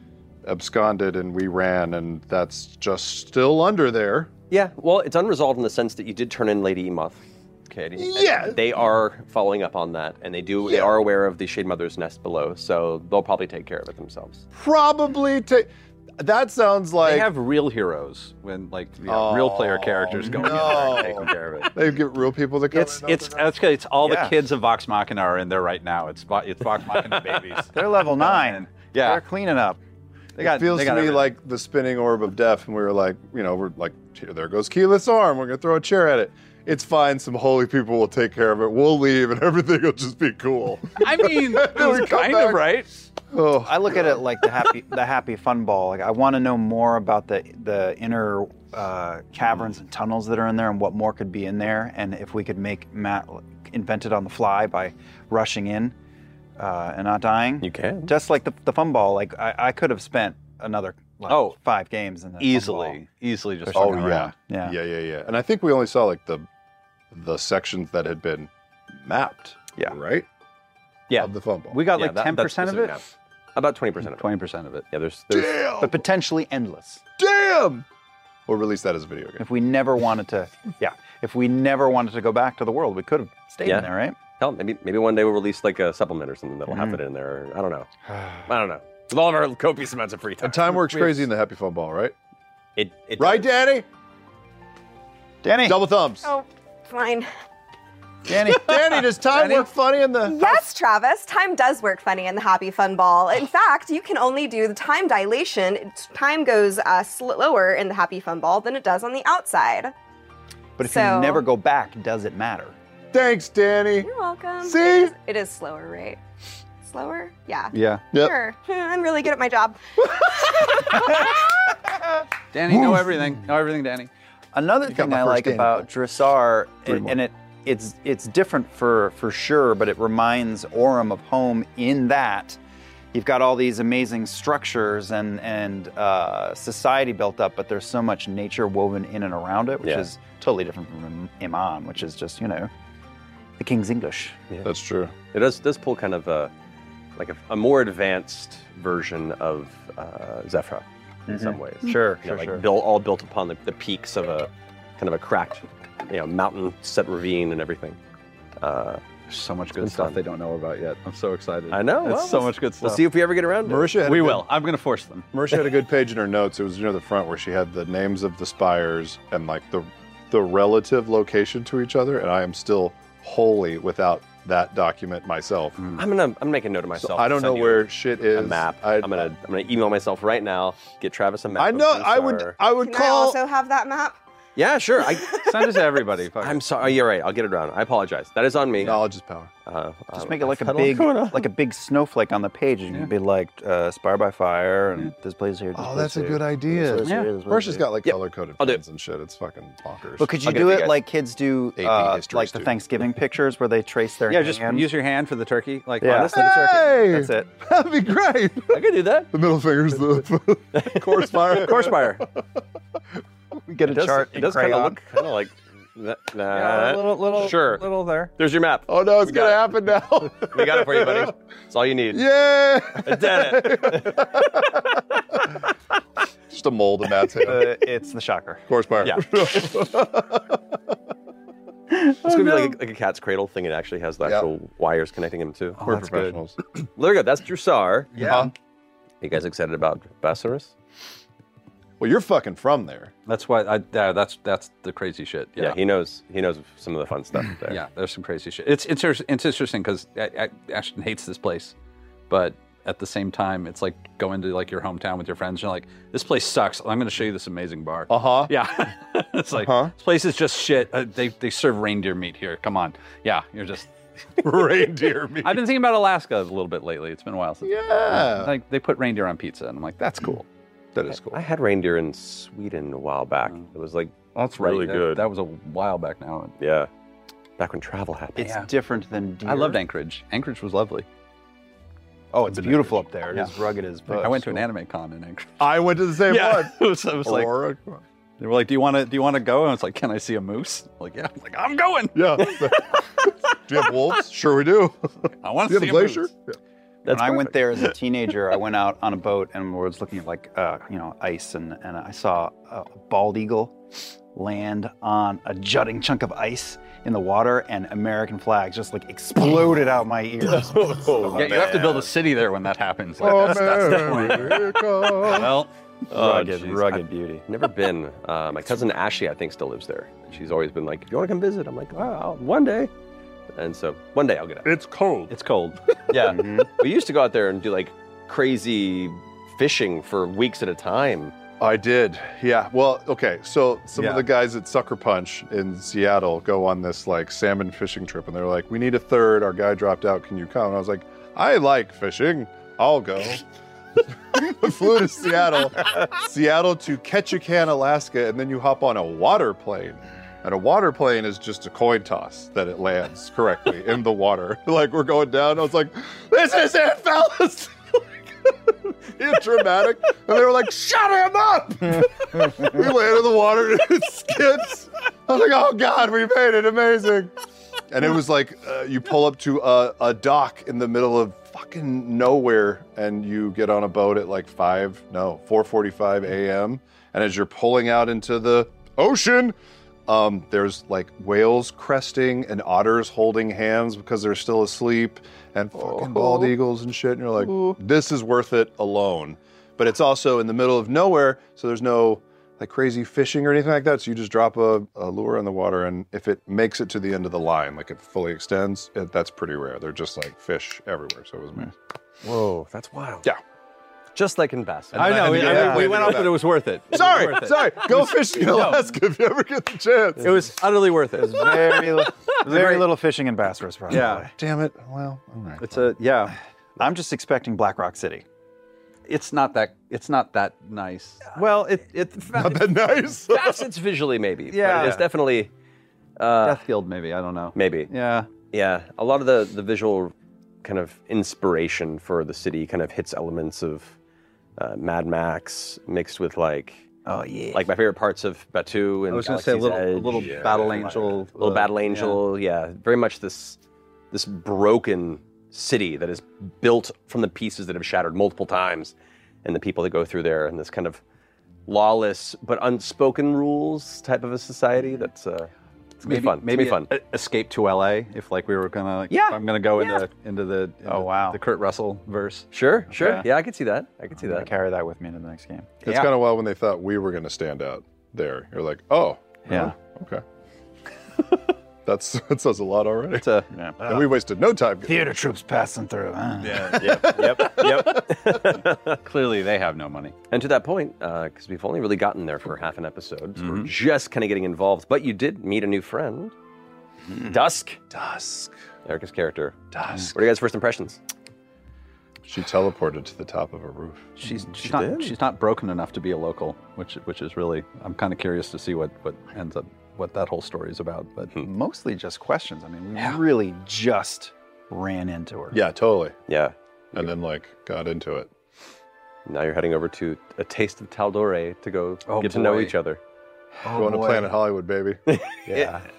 absconded and we ran and that's just still under there. Yeah, well, it's unresolved in the sense that you did turn in Lady Emoth, Katie. and Yeah. They are following up on that, and they do. They Yeah. are aware of the Shade Mother's nest below, so they'll probably take care of it themselves. Probably take that sounds like Oh, they have real heroes when, like, you know, real player characters going in there and no. taking care of it. they get real people that come It's in and it's open up. that's good. It's all Yeah. the kids of Vox Machina are in there right now. It's Vo- it's Vox Machina babies. They're level nine. Yeah. They're cleaning up. They got it feels they to got me everything. like the spinning orb of death, and we were like, you know, we're like, here, there goes Keyleth's arm. We're gonna throw a chair at it. It's fine. Some holy people will take care of it. We'll leave, and everything will just be cool. I mean, it was We come kind back. of right. Oh, I look at it like the happy the happy fun ball. Like I want to know more about the the inner uh, caverns and tunnels that are in there, and what more could be in there, and if we could make Matt like, invent it on the fly by rushing in uh, and not dying. You can. Just like the the fun ball. Like I, I could have spent another like, Oh, five games in the fun ball. Easily, easily just. Oh, fucking around. Yeah. yeah, yeah, yeah. And I think we only saw like the the sections that had been mapped. Yeah. Right. yeah. of the phone ball. We got Yeah, like that- 10% that's of it? specific About 20% of it. 20% of it. Yeah, there's. there's But potentially endless. Damn! We'll release that as a video game. If we never wanted to, yeah. If we never wanted to go back to the world, we could have stayed yeah. in there, right? Hell, maybe, maybe one day we'll release like a supplement or something that will have Mm-hmm. it in there. I don't know. I don't know. With all of our copious amounts of free time. And time works crazy in the happy phone ball, right? It, it right, Danny? Danny. Double thumbs. Oh, fine. Danny. Danny, does time work funny in the. Yes, Travis, time does work funny in the Happy Fun Ball. In fact, you can only do the time dilation. It's- Time goes uh, slower in the Happy Fun Ball than it does on the outside. But if So- you never go back, does it matter? Thanks, Danny. You're welcome. See? It is, it is slower, right? Slower? Yeah. Yeah. Sure. Hmm, I'm really good at my job. Danny, know everything. Know everything, Danny. Another thing my I first like Danny about Dressar, and, and it it's it's different for for sure, but it reminds Orem of home in that you've got all these amazing structures and and uh, society built up, but there's so much nature woven in and around it, which Yeah. is totally different from Im- Iman, which is just you know the King's English. That's true. It does does pull kind of a like a, a more advanced version of uh, Zephyra in Mm-hmm. Mhm. Mm-hmm. some ways. Sure, You know, sure, like sure. built all built upon the, the peaks of a kind of a cracked, you know, mountain set ravine and everything. Uh, so much good stuff they don't know about yet. I'm so excited. I know. It's well, so we'll- much good stuff. We'll see if we ever get around. to it. Marisha had a we good- will. I'm going to force them. Marisha had a good page in her notes. It was near the front where she had the names of the spires and like the the relative location to each other. And I am still wholly without that document myself. I'm gonna I'm making note of myself. I to don't send know you where shit is. a map. I, I- am gonna I'm gonna email myself right now. Get Travis a map. I of know. I Dressar. would. I would Can I call. also have that map? Yeah, sure. I send it to everybody. I'm sorry. Oh, You're right. I'll get it around. I apologize. That is on me. Knowledge is power. Uh, Just um, make it like I've a had lot big, going on. like a big snowflake on the page. You can be like, uh, "Spire by Fire," and this plays here. This Oh, place that's a here, good this idea. place here, this place Marisha's here. got like color coded pins and shit. It's fucking bonkers. But could you do it like kids do, AP uh, history like the student. Thanksgiving pictures where they trace their Yeah, hand? just use your hand for the turkey. Like Yeah. on this little turkey. Hey! That's it. That'd be great. I could do that. The middle finger's the course fire. Course fire. Get a it does, chart. It does in kind of crayon. look kind of like that. Nah, Yeah, a little, little, sure. little there. There's your map. Oh no, it's gonna happen now. We got it for you, buddy. It's all you need. Yeah. I did it. Just a mold of Matt's hand. Uh, it's the shocker. Course fire. Yeah. It's Oh, gonna be like a, like a cat's cradle thing. It actually has the Yeah. actual wires connecting them too. We're Oh, that's good. professionals. Uh-huh. Well, there we go. That's Drusar. Yeah. You guys excited about Basaris? Well, you're fucking from there. That's why I. Yeah, that's that's the crazy shit. Yeah. Yeah. He knows. He knows some of the fun stuff there. Yeah, there's some crazy shit. It's it's it's interesting because Ashton hates this place, but at the same time, it's like going to like your hometown with your friends. And you're like, this place sucks. I'm going to show you this amazing bar. Oh. Uh huh. Yeah, it's like Uh-huh. Huh? this place is just shit. Uh, they they serve reindeer meat here. Come on. Yeah, you're just. Reindeer meat. I've been thinking about Alaska a little bit lately. It's been a while since. Yeah. Like they put reindeer on pizza, and I'm like, that's cool. Mm. That is cool. I had reindeer in Sweden a while back. It was like That's really good. That, was a while back now. yeah, back when travel happened. It's different than deer. I loved Anchorage. Anchorage was lovely. Oh, it's beautiful up there. It's rugged as. I went to an anime con in Anchorage. I went to the same one. it was, I was like, Aurora. They were like, "Do you want to? Do you want to go?" And it's like, "Can I see a moose?" I'm like, yeah. I'm like, I'm going. Yeah. do you have wolves? Sure, we do. I want Do to see you have a glacier? moose. Yeah. That's when I went there as a teenager, I went out on a boat and was looking at like uh, you know ice, and and I saw a bald eagle land on a jutting chunk of ice in the water, and American flags just like exploded out my ears. Oh, yeah, you have to build a city there when that happens. Like, Oh, that's, that's the point. America. Well, rugged, jeez. rugged beauty. Never been. Uh, my cousin Ashley, I think, still lives there. She's always been like, "If you want to come visit," I'm like, "Oh, I'll- one day." And so one day I'll get out. it's cold. It's cold. Yeah, we used to go out there and do like crazy fishing for weeks at a time. I did. Yeah. Well, okay. So some Yeah. of the guys at Sucker Punch in Seattle go on this like salmon fishing trip and they're like, we need a third. Our guy dropped out. Can you come? And I was like, I like fishing. I'll go. Flew to Seattle, Seattle to Ketchikan, Alaska, and then you hop on a water plane. And a water plane is just a coin toss that it lands correctly in the water. Like we're going down. I was like, this is it, fellas. It's dramatic. And they were like, shut him up. we land in the water and it skips. I was like, oh God, we made it. Amazing. And it was like uh, you pull up to a, a dock in the middle of fucking nowhere, and you get on a boat at like five, no, four forty-five a.m. And as you're pulling out into the ocean, um, there's like whales cresting and otters holding hands because they're still asleep, and Uh-huh. fucking bald eagles and shit. And you're like, this is worth it alone. But it's also in the middle of nowhere, so there's no like crazy fishing or anything like that. So you just drop a, a lure in the water, and if it makes it to the end of the line, like it fully extends, it, that's pretty rare. They're just like fish everywhere. So it was nice. Whoa, that's wild. Yeah. Just like in Bass. And then- and then- we yeah. went off that it was worth it. Sorry, It was worth it. sorry. Go It was- fishing in No. Alaska if you ever get the chance. It was utterly worth There's it. very, li- very great- little fishing in Bass Rose Run. Yeah. Damn it. Well, all right. It's a yeah. I'm just expecting Black Rock City. It's not that. It's not that nice. Well, it it not that nice. Facets visually, maybe. Yeah. but it's definitely uh, Guild, maybe I don't know. Maybe. Yeah. Yeah. A lot of the the visual kind of inspiration for the city kind of hits elements of uh, Mad Max mixed with like. Oh yeah. Like my favorite parts of Batu and I was gonna say a Galaxy's little- a little Edge. Battle Angel, little uh, battle yeah. angel, yeah. Very much this this broken city that is built from the pieces that have shattered multiple times, and the people that go through there, and this kind of lawless but unspoken rules type of a society. That's uh, it's gonna be fun. Maybe it's gonna be fun. e- escape to LA if like we were gonna. Like, Yeah. I'm gonna go Yeah. into into the. Into oh wow. The Kurt Russell verse. Sure. Sure. Okay. Yeah, I could see that. I could see that. Carry that with me into the next game. It's Yeah. kind of wild when they thought we were going to stand out there. You're like, oh, Yeah. oh, okay. That's that says a lot already. It's a, and we wasted no time. getting- Theater troops passing through. huh? yep. Yep. Clearly, they have no money. And to that point, because we've only really gotten there for half an episode, so we're just kind of getting involved. But you did meet a new friend, Dusk. Dusk. Erica's character. Dusk. What are you guys' first impressions? She teleported to the top of a roof. She's she's not did. she's not broken enough to be a local, which which is really I'm kind of curious to see what what ends up what that whole story is about. But Mostly just questions. I mean, we really just ran into her. Yeah, totally. Yeah. And then like got into it. Now you're heading over to a taste of Taldore to go Oh, get to know boy. each other. Oh, Going boy. to Planet Hollywood, baby. Yeah.